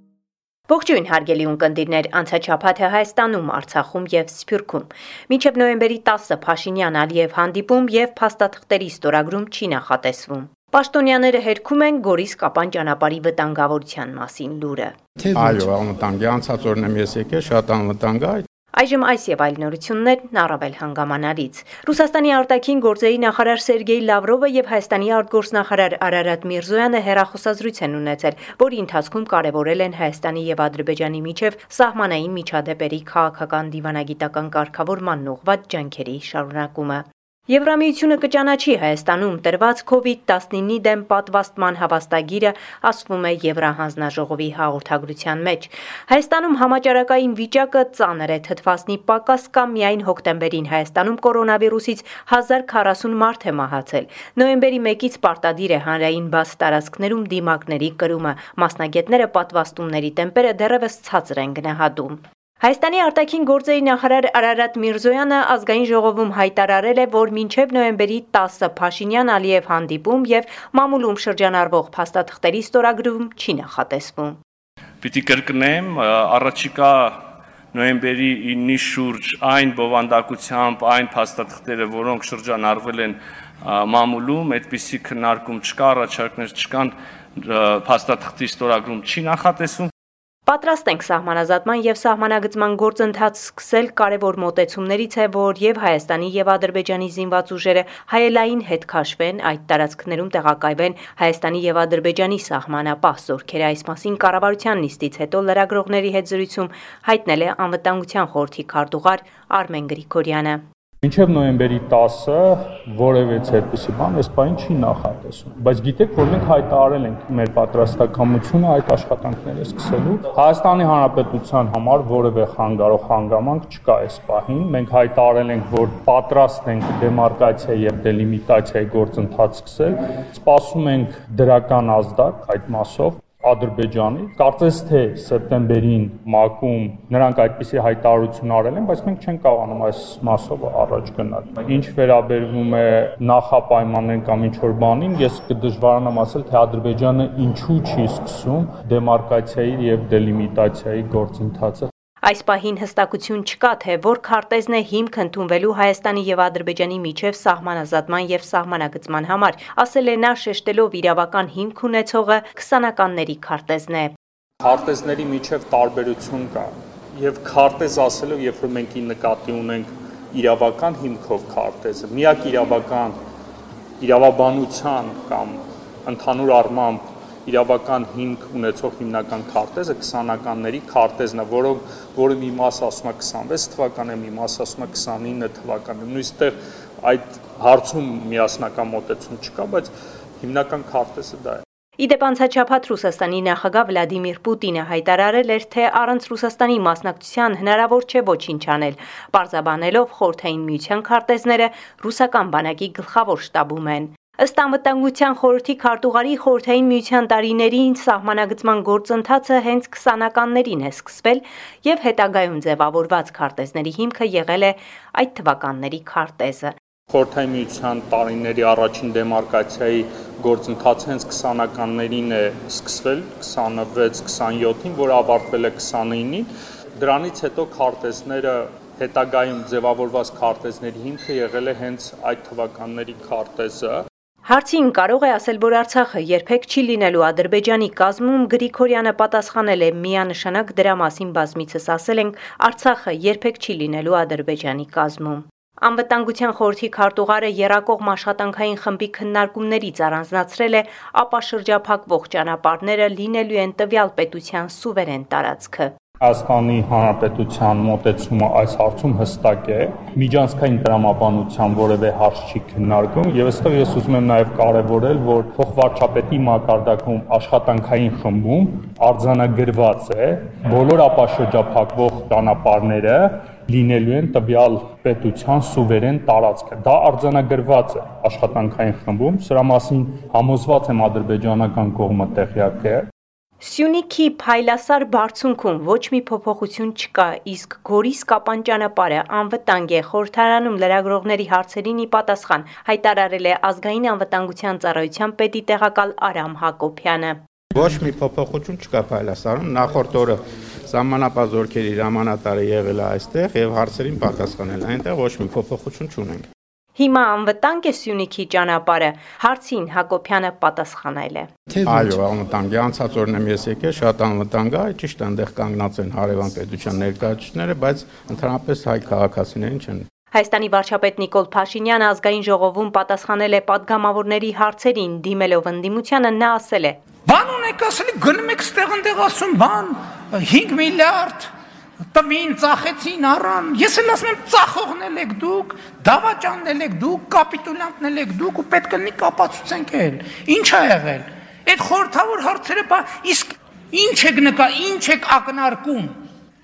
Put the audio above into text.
Ողջույն հարգելի ունկնդիրներ, անցաչափաթը Հայաստանում, Արցախում եւ Սփյուռքում։ Մինչեւ նոյեմբերի 10-ը Փաշինյան Ալիև հանդիպում եւ փաստաթղթերի ստորագրում չի նախատեսվում։ Պաշտոնյաները հերքում են Գորիս Կապան ճանապարհի վտանգավորության մասին լուրը։ Այո, անվտանգ է անցած օրն եմ ես եկել, շատ անվտանգ է, Այժմ այս եւ այլ նորություններն առավել հանգամանալից։ Ռուսաստանի արտաքին գործերի նախարար Սերգեյ Լավրովը եւ Հայաստանի արտգործնախարար Արարատ Միրզոյանը հերախոսազրույց են ունեցել, որի ընթացքում կարևորել են Հայաստանի եւ Ադրբեջանի միջև սահմանային միջադեպերի քաղաքական դիվանագիտական կարգավորման ուղղված ջանքերի շարունակումը։ Եվրամիությունը կճանաչի Հայաստանում տրված COVID-19-ի դեմ պատվաստման հավաստագիրը, ասվում է Եվրահանձնաժողովի հաղորդագրության մեջ։ Հայաստանում համաճարակային վիճակը ծանր է, թթվասնի պակաս կա միայն հոկտեմբերին Հայաստանում կորոնավիրուսից 1040 մարդ է մահացել։ Նոյեմբերի 1-ից պարտադիր է հանրային բաց տարածքներում դիմակների կրումը։ Մասնագետները պատվաստումների տեմպերը դեռևս ցածր են գնահատում։ Հայաստանի արտաքին գործերի նախարար Արարատ Միրզոյանը ազգային ժողովում հայտարարել է, որ մինչև նոյեմբերի 10-ը Փաշինյան Ալիև հանդիպում եւ մամուլում շրջանառվող փաստաթղթերի ստորագրում չի նախատեսվում։ Պիտի կրկնեմ, առաջիկա նոյեմբերի 9-ի շուրջ այն բովանդակությամբ, այն փաստաթղթերը, որոնք շրջանառվել են մամուլում, այդպիսի քննարկում չկա, առաջարկներ չկան, փաստաթղթի ստորագրում չի նախատեսվում Պատրաստ ենք սահմանազատման եւ սահմանագծման գործընթաց սկսել կարևոր մոտեցումներից է, որ եւ Հայաստանի եւ Ադրբեջանի զինված ուժերը հայելային հետ քաշվեն, այդ տարածքներում տեղակայվեն Հայաստանի եւ Ադրբեջանի սահմանապահ զորքերը։ Այս մասին կառավարության նիստից հետո լրագրողների հետ զրույցում հայտնել է անվտանգության խորհրդի քարտուղար Արմեն Գրիգորյանը։ Մինչև նոյեմբերի 10-ը որևէ այդպիսի բան այս բան չի նախատեսում, բայց գիտեք, որ մենք հայտարարել ենք մեր պատրաստակամությունը այդ աշխատանքները սկսելու։ Հայաստանի Հանրապետության համար որևէ խանգարող հանգամանք չկա այս պահին։ Մենք հայտարարել ենք, որ պատրաստ ենք դեմարկացիա եւ դելիմիտացիայի գործընթաց սկսել։ Սպասում ենք դրական ազդակ այդ մասով Ադրբեջանի։ Կարծես թե սեպտեմբերին ՄԱԿ-ում նրանք այդպիսի հայտարարություն արել են, բայց մենք չենք կարողանում այս մասով առաջ գնալ։ Ինչ վերաբերվում է նախապայմաններին կամ ինչ որ բանին, ես կդժվարանամ ասել, թե Ադրբեջանը ինչու չի սկսում դեմարկացիայի եւ դելիմիտացիայի գործընթացը։ Այս պահին հստակություն չկա, թե որ քարտեզն է հիմք ընդունվելու Հայաստանի եւ Ադրբեջանի միջև սահմանազատման եւ սահմանագծման համար, ասել է նա շեշտելով իրավական հիմք ունեցողը 20-ականների քարտեզն է։ Քարտեզների միջև տարբերություն կա եւ քարտեզ ասելով, երբ որ մենք ի նկատի ունենք իրավական հիմքով քարտեզը, միակ իրավական իրավաբանության կամ ընդհանուր առմամբ իրավական հիմք ունեցող հիմնական քարտեզը 20-ականների քարտեզն է, որոնք որը մի մասը ասում է 26 թվականը, մի մասը ասում է 29 թվականը։ Նույնիսկ այդ հարցում միասնական մոտեցում չկա, բայց հիմնական քարտեզը դա է։ Իդեպ անցաչափած Ռուսաստանի նախագահ Վլադիմիր Պուտինը հայտարարել էր, թե առանց Ռուսաստանի մասնակցության հնարավոր չէ ոչինչ անել, պարզաբանելով խորթային միության քարտեզները ռուսական բանակի գլխավոր շտաբում են։ Ըստ անվտանգության խորհրդի քարտուղարի խորհրդային միության տարիներին սահմանագծման գործընթացը հենց 20-ականներին է սկսվել եւ հետագայում ձևավորված քարտեզների հիմքը եղել է այդ թվականների քարտեզը։ Խորհրդային միության տարիների առաջին դեմարկացիայի գործընթացը հենց 20-ականներին է սկսվել 26-27-ին, որը ավարտվել է 29-ին։ Դրանից հետո քարտեզները հետագայում ձևավորված քարտեզների հիմքը եղել է հենց այդ թվականների քարտեզը Հարցին կարող է ասել, որ Արցախը երբեք չի լինելու Ադրբեջանի կազմում, Գրիգորյանը պատասխանել է միանշանակ դրա մասին բազմիցս ասել ենք, Արցախը երբեք չի լինելու Ադրբեջանի կազմում։ Անվտանգության խորհրդի քարտուղարը Երակող աշխատանքային խմբի քննարկումներից առանձնացրել է, ապա շրջափակվող ճանապարհները լինելու են տվյալ պետության սուվերեն տարածքը։ Հայաստանի Հանրապետության մոտեցումը այս հարցում հստակ է։ Միջանցքային տրամաբանության որևէ հարց չի քննարկվում եւ այստեղ ես ուզում եմ նաեւ կարեւորել, որ փոխվարչապետի մակարդակում աշխատանքային խմբում արձանագրված է բոլոր ապաշրջափակվող ճանապարհները լինելու են տվյալ պետության սուվերեն տարածքը։ Դա արձանագրված է աշխատանքային խմբում, սրա մասին համոզված եմ ադրբեջանական կողմը տեղյակ է։ Սյունիքի Փայլասար բարձունքում ոչ մի փոփոխություն չկա, իսկ Գորիս Կապան ճանապարհը անվտանգ է։ Խորհրդարանում լրագրողների հարցերին ի պատասխան հայտարարել է ազգային անվտանգության ծառայության պետի տեղակալ Արամ Հակոբյանը։ Ոչ մի փոփոխություն չկա Փայլասարում։ Նախորդ օրը Սահմանապահ զորքերի հրամանատարը եղել է այստեղ եւ հարցերին պատասխանել։ Այնտեղ ոչ մի փոփոխություն չունենք։ Հիմա անվտանգ է Սյունիքի ճանապարհը։ Հարցին Հակոբյանը պատասխանել է։ Այո, անվտանգ է, անցած օրն եմ ես եկել, շատ անվտանգ է, ճիշտ այնտեղ կանգնած են հարևան պետության ներկայացուցիչները, բայց ընդհանրապես հայ քաղաքացիներին չեն Հայաստանի վարչապետ Նիկոլ Փաշինյանը ազգային ժողովում պատասխանել է падգամավորների հարցերին, դիմելով ընդդիմությանը նա ասել է. Բան ունեք ասելի, գնում եք ստեղ ընդեղ ասում բան 5 միլիարդ տվին, ծախեցին առան։ Ես էլ ասում եմ, ծախողնել եք դուք, դավաճաննել եք դուք, կապիտուլյանտնել եք դուք ու պետք է նի կապացուցենք էլ։ Ինչ ա եղել։ Այդ խորթավոր հարցերը բա իսկ ինչ եք նկա, ինչ եք ակնարկում։